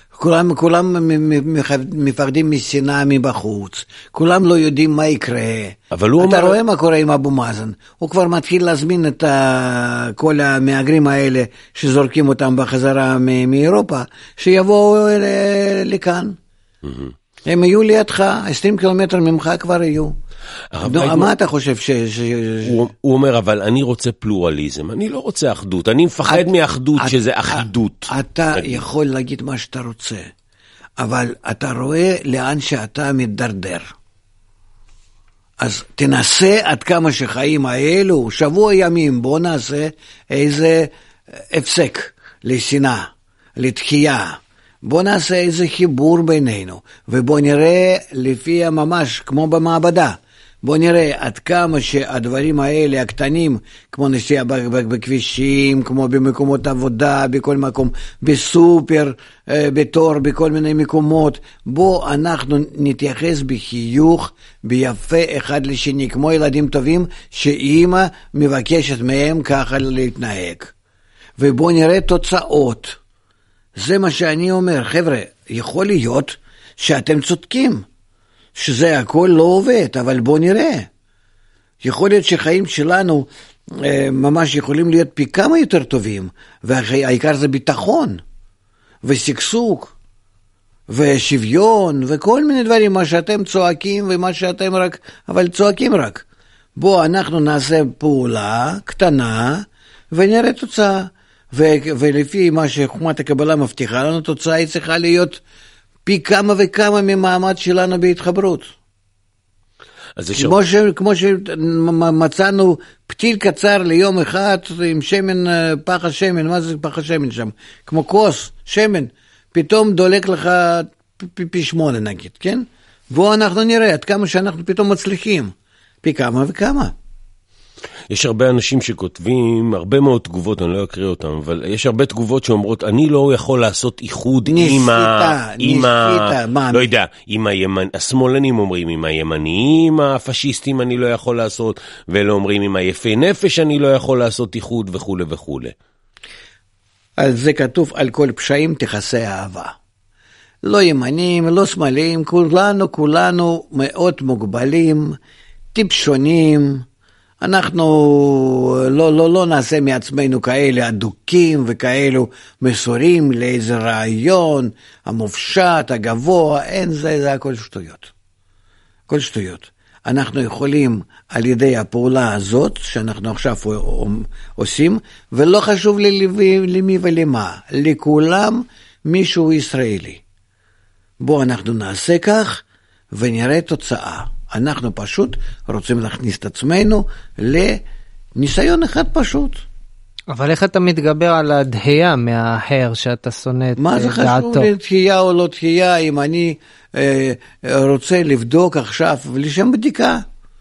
כולם, כולם מפחדים משנאה מבחוץ, כולם לא יודעים מה יקרה. אבל הוא אתה אומר- רואה מה קורה עם אבו מאזן, הוא כבר מתחיל להזמין את ה... כל המהגרים האלה שזורקים אותם בחזרה מאירופה, שיבואו ל- לכאן. הם יהיו לידך, 20 קילומטר ממך כבר יהיו. וייגמן- מה אתה חושב ש... הוא, אומר, אבל אני רוצה פלורליזם, אני לא רוצה אחדות, אני מפחד מאחדות שזה אחידות. אתה נגיד. יכול להגיד מה שאתה רוצה, אבל אתה רואה לאן שאתה מידרדר. אז תנסה עד כמה שחיים האלו, שבוע ימים, בוא נעשה איזה הפסק לשנאה, לתחייה. בוא נעשה איזה חיבור בינינו, ובוא נראה לפי הממש, כמו במעבדה. בוא נראה עד כמה שהדברים האלה הקטנים, כמו נסיעה בכבישים, כמו במקומות עבודה, בכל מקום, בסופר, אה, בתור, בכל מיני מקומות, בוא אנחנו נתייחס בחיוך, ביפה אחד לשני, כמו ילדים טובים, שאימא מבקשת מהם ככה להתנהג. ובוא נראה תוצאות. זה מה שאני אומר, חבר'ה, יכול להיות שאתם צודקים, שזה הכל לא עובד, אבל בואו נראה. יכול להיות שחיים שלנו אה, ממש יכולים להיות פי כמה יותר טובים, והעיקר זה ביטחון, ושגשוג, ושוויון, וכל מיני דברים, מה שאתם צועקים ומה שאתם רק, אבל צועקים רק. בואו אנחנו נעשה פעולה קטנה ונראה תוצאה. ו- ולפי מה שחוכמת הקבלה מבטיחה לנו, תוצאה היא צריכה להיות פי כמה וכמה ממעמד שלנו בהתחברות. אז כמו, ש, כמו שמצאנו פתיל קצר ליום אחד עם שמן, אה, פח השמן, מה זה פח השמן שם? כמו כוס, שמן, פתאום דולק לך פי, פי שמונה נגיד, כן? בואו אנחנו נראה עד כמה שאנחנו פתאום מצליחים, פי כמה וכמה. יש הרבה אנשים שכותבים הרבה מאוד תגובות, אני לא אקריא אותן, אבל יש הרבה תגובות שאומרות, אני לא יכול לעשות איחוד ניסית, עם ה... ה... ניסית, מה? לא יודע, עם הימנ... השמאלנים אומרים, עם הימניים הפשיסטים אני לא יכול לעשות, ואלה אומרים, עם היפי נפש אני לא יכול לעשות איחוד וכולי וכולי. על זה כתוב, על כל פשעים תכסה אהבה. לא ימנים, לא שמאלים, כולנו, כולנו מאוד מוגבלים, טיפשונים. אנחנו לא, לא, לא נעשה מעצמנו כאלה אדוקים וכאלו מסורים לאיזה רעיון המופשט, הגבוה, אין זה, זה הכל שטויות. הכל שטויות. אנחנו יכולים על ידי הפעולה הזאת שאנחנו עכשיו עושים, ולא חשוב לי למי ולמה, לכולם מישהו ישראלי. בואו אנחנו נעשה כך ונראה תוצאה. אנחנו פשוט רוצים להכניס את עצמנו לניסיון אחד פשוט. אבל איך אתה מתגבר על הדהייה מהאחר שאתה שונא את דעתו? מה זה חשוב לי דחייה או לא דחייה אם אני אה, רוצה לבדוק עכשיו לשם בדיקה?